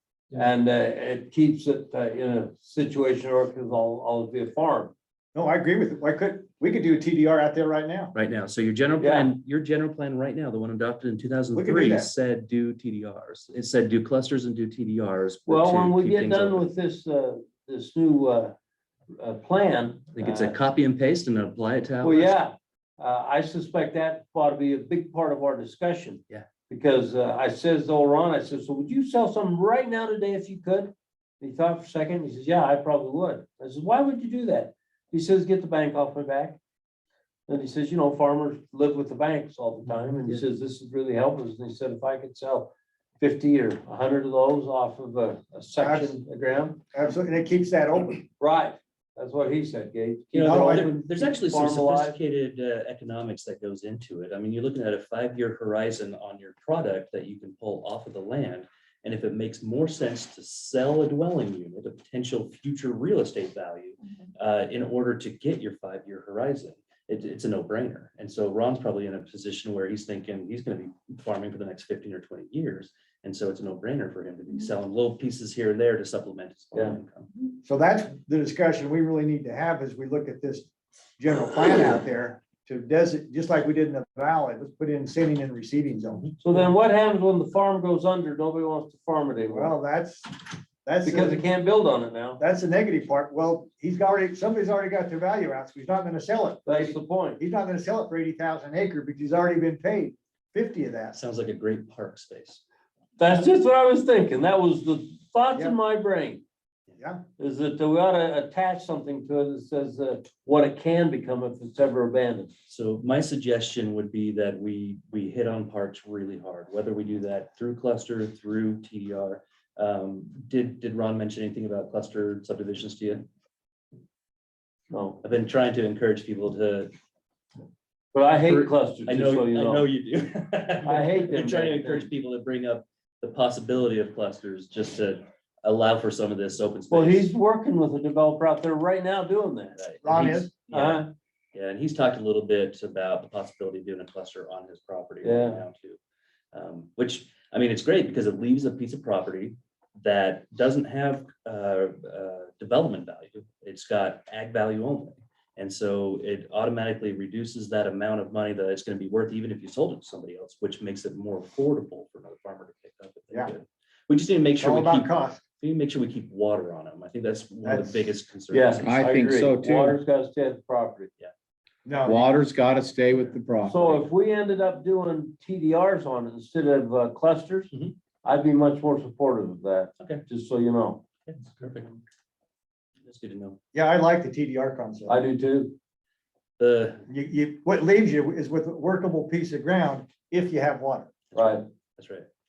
And uh, it keeps it uh, in a situation or because I'll, I'll be a farm. No, I agree with it. Why could, we could do a TDR out there right now. right now. So your general Yeah. plan, your general plan right now, the one adopted in two thousand and do three that. said do TDRs. It said do clusters and do TDRs. but Well, to when we keep get things done open. with this, uh, this new, uh, uh, plan. I think it's a uh, copy and paste and apply it to. Well, ours. yeah, uh, I suspect that ought to be a big part of our discussion. Yeah. Because uh, I says, oh, Ron, I said, so would you sell some right now today if you could? He thought for a second, he says, yeah, I probably would. I says, why would you do that? He says, get the bank off my back. And he says, you know, farmers live with the banks all the time, and he Yeah. says, this is really helping us, and he said, if I could sell fifty or hundred of those off of a, a section of ground, Absolutely. And it keeps that open. right, that's what he said, Gabe. You know, Otherwise- there- there- there's actually some Farm alive. sophisticated uh, economics that goes into it. I mean, you're looking at a five-year horizon on your product that you can pull off of the land. And if it makes more sense to sell a dwelling unit, a potential future real estate value, uh, in order to get your five-year horizon, it, it's a no-brainer. And so Ron's probably in a position where he's thinking he's gonna be farming for the next fifteen or twenty years. And so it's a no-brainer for him to be selling little pieces here and there to supplement his farm Yeah. income. So that's the discussion we really need to have as we look at this general plan out there to designate, just like we did in the valley, let's put in sending and receiving zone. So then what happens when the farm goes under? Nobody wants to farm it anymore Well, that's, that's, because they the- can't build on it now. that's the negative part. Well, he's already, somebody's already got their value out, so he's not gonna sell it. That's the point. He's not gonna sell it for eighty thousand acre because he's already been paid fifty of that. Sounds like a great park space. That's just what I was thinking. That was the thoughts in my brain. Yeah. Is that we ought to attach something to it that says uh, what it can become if it's ever abandoned. So my suggestion would be that we, we hit on parks really hard, whether we do that through cluster, through TDR. Um, did, did Ron mention anything about cluster subdivisions to you? No, I've been trying to encourage people to, but I hate clusters, I just know, so I you know know. you do. I hate them, Been trying to but- encourage people to bring up the possibility of clusters, just to allow for some of this open space. Well, he's working with a developer out there right now doing that. Right, and Ron he's- is? Yeah, Uh, yeah, and he's talked a little bit about the possibility of doing a cluster on his property Yeah. right now too. Um, which, I mean, it's great because it leaves a piece of property that doesn't have, uh, uh, development value. It's got ag value only. And so it automatically reduces that amount of money that it's gonna be worth, even if you sold it to somebody else, which makes it more affordable for another farmer to pick up. if they Yeah. did. We just need to make It's sure all we about keep, cost. we need to make sure we keep water on them. I think that's one of That's- the biggest concerns. yeah. I think agree. so, too. Water's got to stay at the property. No, Water's gotta stay with the So property. if we ended up doing TDRs on it instead of uh, clusters, Mhm. I'd be much more supportive of that. Okay. Just so you know, Okay, Perfect. That's good to know. yeah, I like the TDR concept. I do too. The, You, you, what leaves you is with a workable piece of ground if you have water. Right. that's right.